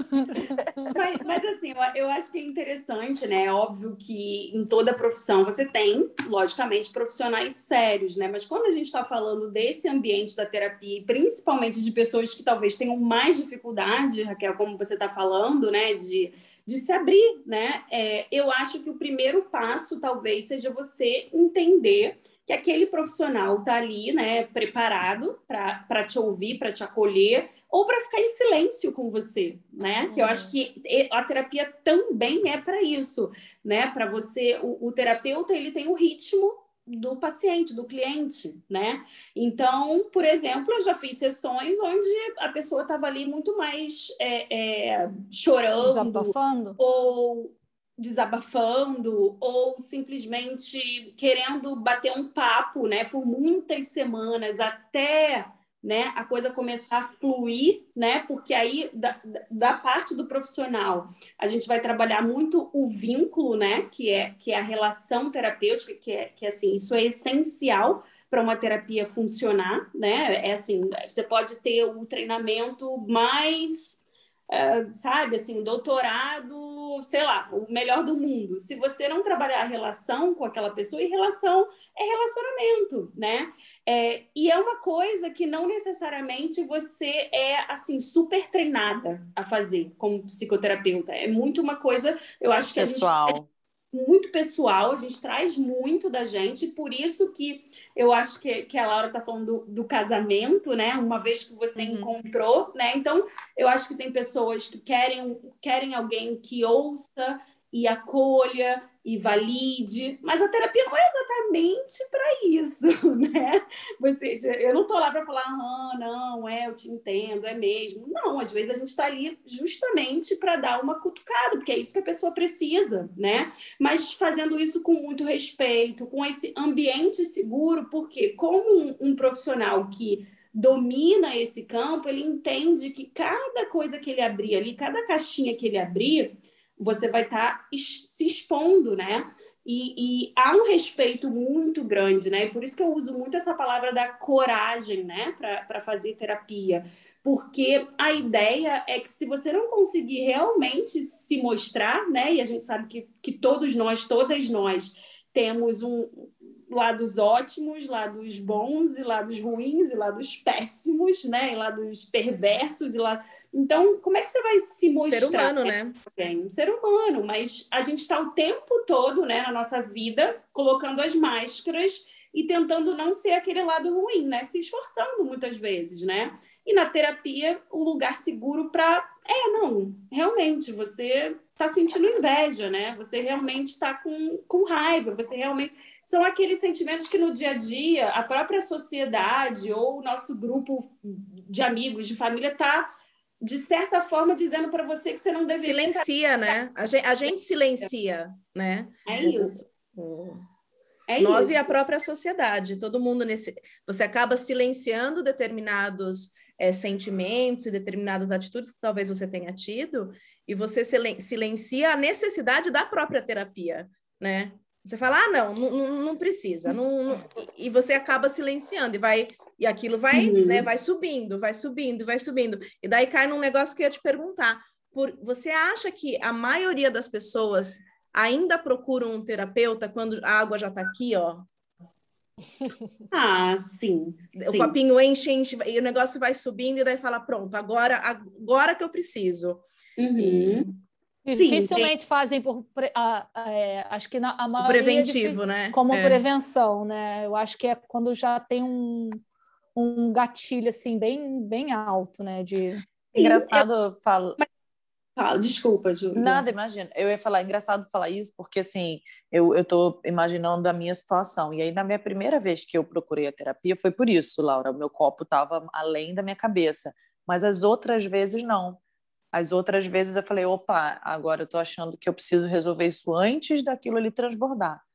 Mas, mas assim, eu, eu acho que é interessante, né? É óbvio que em toda profissão você tem, logicamente, profissionais sérios, né? Mas quando a gente está falando desse ambiente da terapia, principalmente de pessoas que talvez tenham mais dificuldade, Raquel, como você está falando, né? De, de se abrir, né? É, eu acho que o primeiro passo, talvez, seja você entender que aquele profissional está ali, né, preparado para te ouvir, para te acolher, ou para ficar em silêncio com você, né? Uhum. Que eu acho que a terapia também é para isso, né? Para você, o, o, terapeuta ele tem o ritmo do paciente, do cliente, né? Então, por exemplo, eu já fiz sessões onde a pessoa estava ali muito mais é, é, chorando desabafando. ou desabafando ou simplesmente querendo bater um papo, né? Por muitas semanas até né, a coisa começar a fluir, né, porque aí da, da parte do profissional a gente vai trabalhar muito o vínculo, né, que é que é a relação terapêutica, que é que assim isso é essencial para uma terapia funcionar, né, é assim você pode ter o treinamento mais uh, sabe, assim, doutorado, sei lá, o melhor do mundo. Se você não trabalhar a relação com aquela pessoa, e relação é relacionamento, né? É, e é uma coisa que não necessariamente você é assim super treinada a fazer como psicoterapeuta. É muito uma coisa, eu acho que Pessoal. a gente é muito pessoal, a gente traz muito da gente, por isso que eu acho que, que a Laura está falando do, do, casamento, né? Uma vez que você uhum. encontrou, né? Então, eu acho que tem pessoas que querem, querem alguém que ouça e acolha e valide, mas a terapia não é exatamente para isso, né? Você, eu não estou lá para falar, ah, não, é, eu te entendo, é mesmo. Não, às vezes a gente está ali justamente para dar uma cutucada, porque é isso que a pessoa precisa, né? Mas fazendo isso com muito respeito, com esse ambiente seguro, porque como um, um profissional que domina esse campo, ele entende que cada coisa que ele abrir ali, cada caixinha que ele abrir, você vai estar tá se expondo, né? E, e, há um respeito muito grande, né? E por isso que eu uso muito essa palavra da coragem, né? Para fazer terapia. Porque a ideia é que se você não conseguir realmente se mostrar, né? E a gente sabe que, que todos nós, todas nós, temos um, lados ótimos, lados bons e lados ruins e lados péssimos, né? E lados perversos e lá. Então, como é que você vai se mostrar? Ser humano, né? Um ser humano, mas a gente está o tempo todo, né, na nossa vida, colocando as máscaras e tentando não ser aquele lado ruim, né? Se esforçando muitas vezes, né? E na terapia, o lugar seguro para é, não, realmente, você está sentindo inveja, né? Você realmente está com, com raiva, você realmente são aqueles sentimentos que no dia a dia a própria sociedade ou o nosso grupo de amigos, de família está de certa forma dizendo para você que você não deveria silencia, né? A gente, a gente silencia, né? É isso. É Nós isso. e a própria sociedade, todo mundo nesse. Você acaba silenciando determinados é, sentimentos e determinadas atitudes que talvez você tenha tido, e você silencia a necessidade da própria terapia, né? Você fala, ah, não, não, não precisa, não, não, e você acaba silenciando e vai e aquilo vai, uhum. né, vai subindo, vai subindo, vai subindo. E daí cai num negócio que eu ia te perguntar. Por, você acha que a maioria das pessoas ainda procuram um terapeuta quando a água já está aqui, ó? Ah, sim. O sim. copinho enche, enche, e o negócio vai subindo, e daí fala: pronto, agora, agora que eu preciso. Uhum. E... Sim, dificilmente tem... fazem por a, a, é, acho que na a maioria é preventivo, né? Como é. prevenção, né? Eu acho que é quando já tem um, um gatilho assim bem bem alto, né? De engraçado eu... falo. Fala, desculpa, Júlia. Nada, imagina. Eu ia falar, engraçado falar isso, porque assim, eu, eu tô imaginando a minha situação. E aí, na minha primeira vez que eu procurei a terapia, foi por isso, Laura. O meu copo estava além da minha cabeça. Mas as outras vezes, não. As outras vezes eu falei, opa, agora eu tô achando que eu preciso resolver isso antes daquilo ali transbordar.